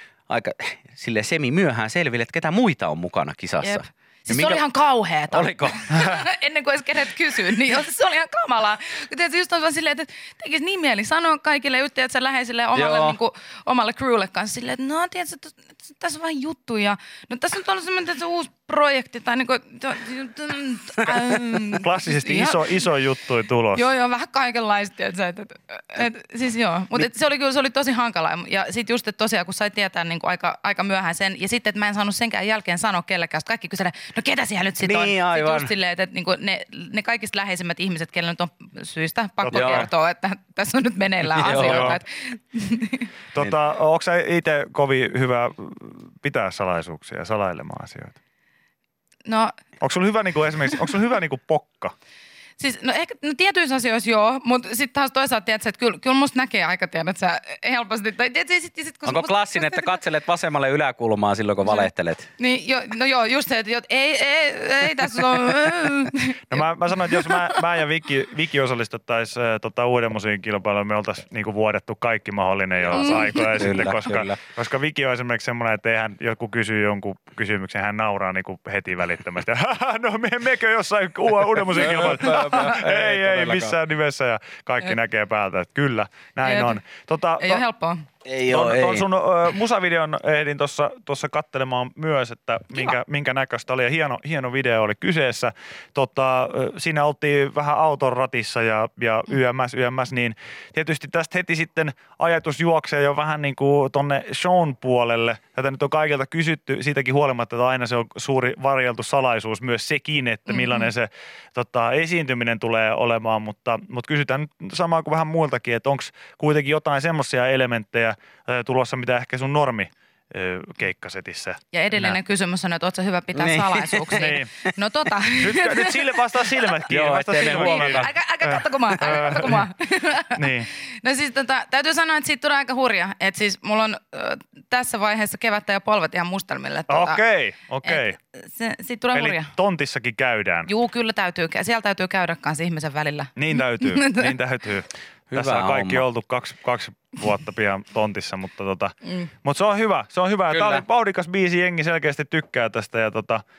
aika sille semi myöhään selville, että ketä muita on mukana kisassa. Jep. Ja Siis se oli ihan kauheata. Oliko? Ennen kuin edes kerät kysyä, niin se oli ihan kamalaa. Kun Tiedätkö, just on vaan silleen, että tekisi niin mieli sanoa kaikille just tiedätkö, läheisille ja omalle, Joo. niin kuin, omalle crewlle kanssa silleen, että no tiedätkö, tos- tos- tässä on vähän juttuja. No tässä nyt on semmoinen tiedätkö, uusi projekti tai niin kuin, to- ähm, Klassisesti ihan- iso, iso juttu tulos. Joo, joo, vähän kaikenlaista, tiedätkö, et, et, et, siis joo, Niin. mutta se oli kyllä se oli tosi hankala. Ja sitten just, että tosiaan, kun sai tietää niin kuin aika, aika myöhään sen, ja sitten, että mä en saanut senkään jälkeen sanoa kellekään, koska kaikki kyselee, no ketä siellä nyt sitten on? Niin, Sit aivan. just silleen, että, että niin kuin ne, ne kaikista läheisimmät ihmiset, kenellä nyt on syystä pakko Totta. kertoa, että tässä on nyt meneillään Joo, joo. asioita. Et, Tota, Niin. onko sä itse kovin hyvä pitää salaisuuksia ja salailemaan asioita? no, Onko sulla hyvä niinku esimerkiksi, onko sulla hyvä niinku pokka? Siis, no ehkä no tietyissä asioissa joo, mutta sitten taas toisaalta tiedät, että kyllä, kyllä musta näkee aika tiedät, sä helposti. Tai, tiedät, sit, sit, kun, Onko mut- klassinen, että katselet vasemmalle yläkulmaa silloin, kun valehtelet? Niin, jo, no joo, just se, että jot, ei, ei, ei tässä on. mm. No mä, mä sanoin, että jos mä, mä ja Viki, Viki osallistuttaisiin tota, uuden musiikin kilpailuun, me oltaisiin niinku vuodettu kaikki mahdollinen jo Mm. aikoja Kyllä, sitten, koska, kyllä. koska Viki on esimerkiksi semmoinen, että eihän joku kysyy jonkun kysymyksen, hän nauraa niinku heti välittömästi. Haha, no me, mekö jossain u- uuden musiikin kilpailuun? Ei, ei ei, ei, todellakaan. missään nimessä ja kaikki Jep. näkee päältä, että kyllä, näin Jep. on. Tota, ei no- ole helppoa. Ei Ton, ton sun ö, musavideon ehdin tuossa tossa kattelemaan myös, että minkä, minkä näköistä oli. Ja hieno, hieno video oli kyseessä. Tota, ö, siinä oltiin vähän auton ratissa ja, ja Mm. YMS, YMS, niin tietysti tästä heti sitten ajatus juoksee jo vähän niin kuin tonne shown puolelle. Tätä nyt on kaikilta kysytty siitäkin huolimatta, että aina se on suuri varjeltu salaisuus myös sekin, että millainen se tota, esiintyminen tulee olemaan. Mutta, mutta kysytään nyt samaa kuin vähän muiltakin, että onko kuitenkin jotain semmoisia elementtejä ö, tulossa, mitä ehkä sun normi ö, keikkasetissä. Ja edellinen Nä- kysymys on, että ootko sä hyvä pitää Niin. niin. salaisuuksia? Niin. No tota. Nyt, nyt sille vastaa silmät kiinni. Joo, vastaa ettei ne silmät huomata. kiinni. Aika, aika kattoko mua, aika kattoko mua. Niin. No siis tota, täytyy sanoa, että siitä tulee aika hurja. Että siis mulla on äh, tässä vaiheessa kevättä ja polvet ihan mustelmille. tota, Okei, okei. et se- Siitä tulee Eli hurja. tontissakin käydään. Juu, kyllä täytyy. kä- Siellä täytyy käydä kanssa ihmisen välillä. Niin täytyy, niin täytyy. Hyvä Tässä on kaikki homma. oltu kaksi, kaksi vuotta pian tontissa, mutta tota, mm. mut se on hyvä. Se on hyvä. Tämä Kyllä. oli vauhdikas biisi, jengi selkeästi tykkää tästä ja, tota,